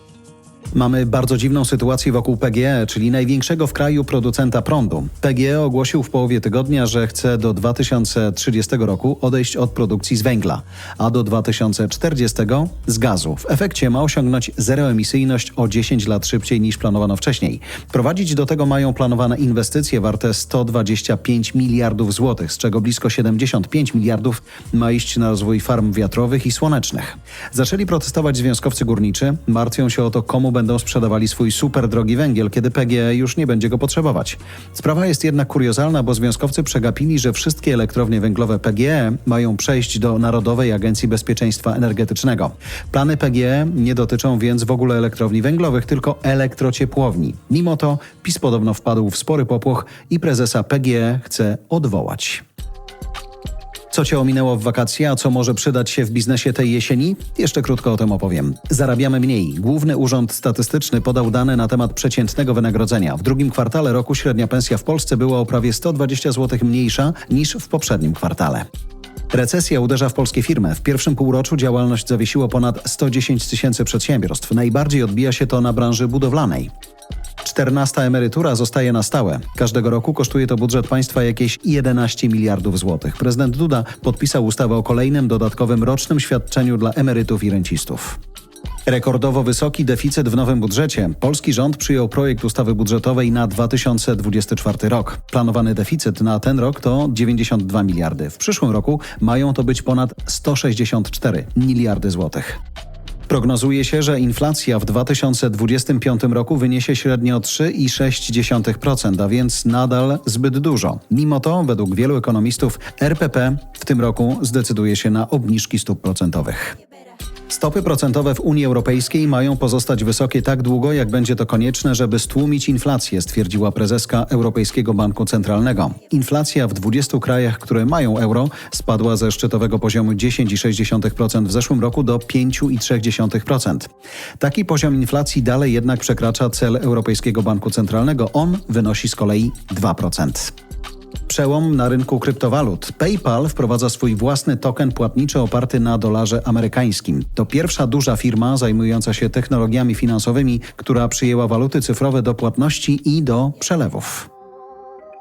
Mamy bardzo dziwną sytuację wokół PGE, czyli największego w kraju producenta prądu. PGE ogłosił w połowie tygodnia, że chce do 2030 roku odejść od produkcji z węgla, a do 2040 z gazu. W efekcie ma osiągnąć zeroemisyjność o 10 lat szybciej niż planowano wcześniej. Prowadzić do tego mają planowane inwestycje warte 125 miliardów złotych, z czego blisko 75 miliardów ma iść na rozwój farm wiatrowych i słonecznych. Zaczęli protestować związkowcy górniczy, martwią się o to, komu będą sprzedawali swój super drogi węgiel, kiedy PGE już nie będzie go potrzebować. Sprawa jest jednak kuriozalna, bo związkowcy przegapili, że wszystkie elektrownie węglowe PGE mają przejść do Narodowej Agencji Bezpieczeństwa Energetycznego. Plany PGE nie dotyczą więc w ogóle elektrowni węglowych, tylko elektrociepłowni. Mimo to PiS podobno wpadł w spory popłoch i prezesa PGE chce odwołać. Co Cię ominęło w wakacje, a co może przydać się w biznesie tej jesieni? Jeszcze krótko o tym opowiem. Zarabiamy mniej. Główny Urząd Statystyczny podał dane na temat przeciętnego wynagrodzenia. W drugim kwartale roku średnia pensja w Polsce była o prawie 120 zł mniejsza niż w poprzednim kwartale. Recesja uderza w polskie firmy. W pierwszym półroczu działalność zawiesiło ponad 110 tysięcy przedsiębiorstw. Najbardziej odbija się to na branży budowlanej. 14 emerytura zostaje na stałe. Każdego roku kosztuje to budżet państwa jakieś 11 miliardów złotych. Prezydent Duda podpisał ustawę o kolejnym dodatkowym rocznym świadczeniu dla emerytów i rencistów. Rekordowo wysoki deficyt w nowym budżecie. Polski rząd przyjął projekt ustawy budżetowej na 2024 rok. Planowany deficyt na ten rok to 92 miliardy. W przyszłym roku mają to być ponad 164 miliardy złotych. Prognozuje się, że inflacja w 2025 roku wyniesie średnio 3,6%, a więc nadal zbyt dużo. Mimo to, według wielu ekonomistów, RPP w tym roku zdecyduje się na obniżki stóp procentowych. Stopy procentowe w Unii Europejskiej mają pozostać wysokie tak długo, jak będzie to konieczne, żeby stłumić inflację, stwierdziła prezeska Europejskiego Banku Centralnego. Inflacja w 20 krajach, które mają euro, spadła ze szczytowego poziomu 10,6% w zeszłym roku do 5,3%. Taki poziom inflacji dalej jednak przekracza cel Europejskiego Banku Centralnego. On wynosi z kolei 2%. Przełom na rynku kryptowalut. PayPal wprowadza swój własny token płatniczy oparty na dolarze amerykańskim. To pierwsza duża firma zajmująca się technologiami finansowymi, która przyjęła waluty cyfrowe do płatności i do przelewów.